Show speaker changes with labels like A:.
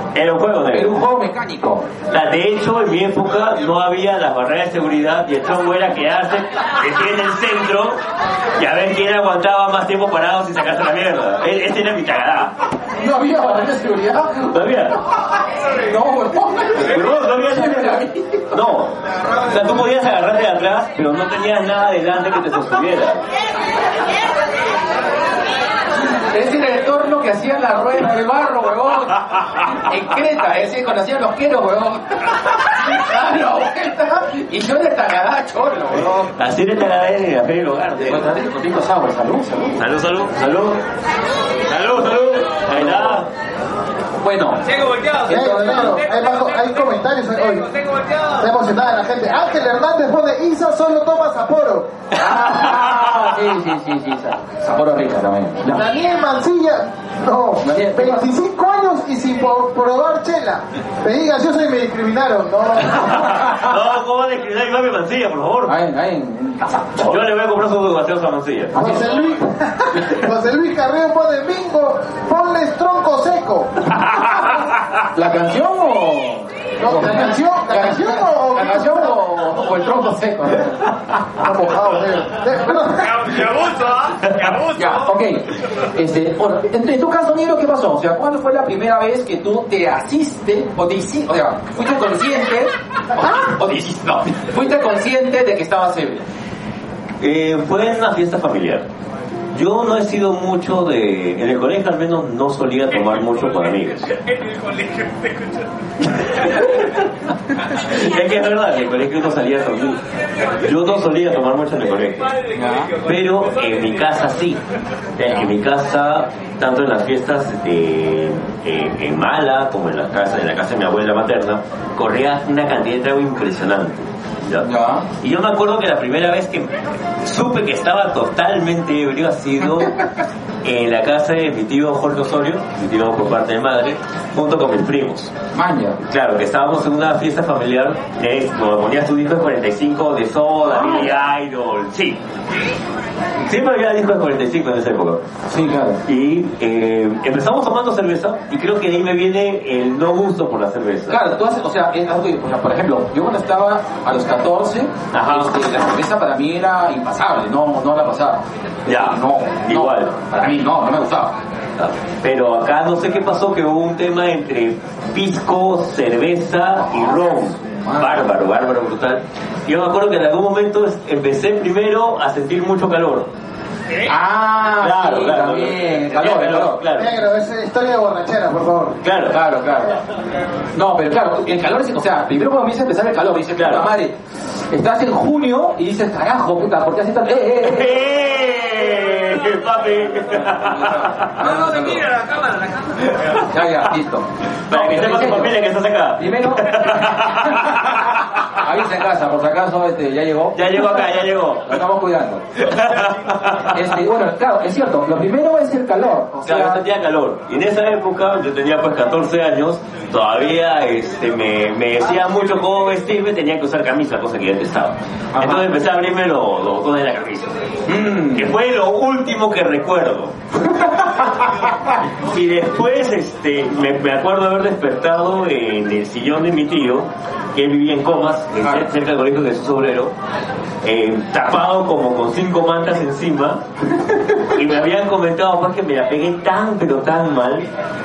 A: Era un juego
B: Era
A: de...
B: un juego mecánico.
A: O sea, de hecho, en mi época no había las barreras de seguridad y el chongo era quedarse de en el centro y a ver quién aguantaba más tiempo parado sin sacarse la mierda. E- Ese era mi Tagada.
B: No había barrera de seguridad.
A: ¿Todavía?
B: No, huevón.
A: No, no había nada. No. O sea, tú podías agarrarte de atrás, pero no tenías nada delante que te sostuviera.
B: Ese era el torno que hacían la rueda del barro, huevón. En Creta, ese cuando hacían los queros, huevón. La vuelta y yo de Tagadá cholo, huevón.
A: Así era Tagada en la feria del hogar.
B: Contigo salud, salud.
A: Salud, salud, salud. Salud, salud. Ahí está.
B: Bueno,
C: Tengo volteado.
D: Hay, comentarios hoy.
C: Tengo volteado.
D: Está emocionada la gente. Ángel Hernández pone, Isa solo toma Sapporo.
B: Ah, sí, sí, sí, sí, Sa- Sapporo rica también.
D: Daniel Mancilla, no,
B: Daniel,
D: 25 años y sin probar chela. Pedí gaseosa y me discriminaron. No,
A: No, ¿cómo van a escribir a mi mami Mancilla, por favor?
B: Ahí, ahí, en casa.
A: Yo le voy a comprar su gaseosa a Mancilla.
D: José Luis, José Luis Carreo pone bingo, ponle tronco seco.
B: ¿La canción o...?
D: No, la canción, la canción o...
B: ¿La canción o, o el tronco seco?
D: Está mojado, negro. Eh, perdón.
C: ¡Qué abuso, ah! ¡Qué abuso!
B: Ya, ok. Este, bueno, en, en tu caso, Negro, ¿qué pasó? O sea, ¿cuándo fue la primera vez que tú te asiste o te hiciste, o sea, fuiste consciente, o, o te hiciste, no, fuiste consciente de que estabas ebrio?
A: Eh, fue en una fiesta familiar. Yo no he sido mucho de... En el colegio al menos no solía tomar mucho con amigos.
C: En el colegio te.
A: Es que es verdad, en el colegio no salía a dormir. Yo no solía tomar mucho en el colegio. Pero en mi casa sí. En mi casa, tanto en las fiestas de, en, en Mala como en la casa, en la casa de mi abuela materna, corría una cantidad de trago impresionante. ¿Ya?
B: Ya.
A: Y yo me acuerdo que la primera vez que supe que estaba totalmente ebrio ha sido en la casa de mi tío Jorge Osorio, mi tío por parte de madre, junto con mis primos.
B: Maña.
A: Claro, que estábamos en una fiesta familiar que como ponías tu disco de 45 de Soda, Billy Idol, sí. Siempre había discos de 45 en esa época.
B: Sí, claro.
A: Y eh, empezamos tomando cerveza y creo que de ahí me viene el no gusto por la cerveza.
B: Claro, tú haces, o sea, es algo o sea, por ejemplo, yo cuando estaba a los 14,
A: Ajá.
B: este, la cerveza para mí era impasable, no, no la pasaba.
A: Ya,
B: no, no,
A: igual.
B: para mí no, no me gustaba.
A: Pero acá no sé qué pasó, que hubo un tema entre pisco, cerveza y ron. Bárbaro, bárbaro, brutal. Yo me acuerdo que en algún momento empecé primero a sentir mucho calor.
B: Ah,
A: Claro,
B: sí,
A: claro,
B: también.
A: claro.
B: Calor,
A: Calor,
B: calor.
A: claro.
D: Negro, es historia de borrachera, por favor.
A: Claro,
B: Claro, claro. No, pero claro, el calor es, o sea, primero cuando comienza a empezar el calor, dices,
A: Claro.
B: puta madre, estás en junio y dices, carajo, puta, ¿por qué hace tanto? ¡Eh, eh, eh!
A: ¡Eh! ¡Papi!
C: No, no, te mira la cámara, la cámara.
B: Ya, ya, listo.
A: Para
B: No,
A: que
B: pero
A: sepa
B: en
A: tu familia que estás acá.
B: Primero, avisa en casa, por si acaso este, ya llegó.
A: Ya llegó acá, ya llegó.
B: Lo estamos cuidando. Este, bueno, claro, es cierto, lo primero es el calor. O
A: Claro, yo
B: sea,
A: sentía calor. Y en esa época, yo tenía pues 14 años, todavía este, me, me decía mucho cómo vestirme, tenía que usar camisa, cosa que yo detestaba.
B: Ajá.
A: Entonces empecé a abrirme los, botones de la camisa.
B: mm,
A: Que fue lo último que recuerdo. y después este, me, me acuerdo haber despertado en el sillón de mi tío, que él vivía en Comas. Cerca del colegio de su obrero, eh, tapado como con cinco mantas encima, y me habían comentado pues que me la pegué tan pero tan mal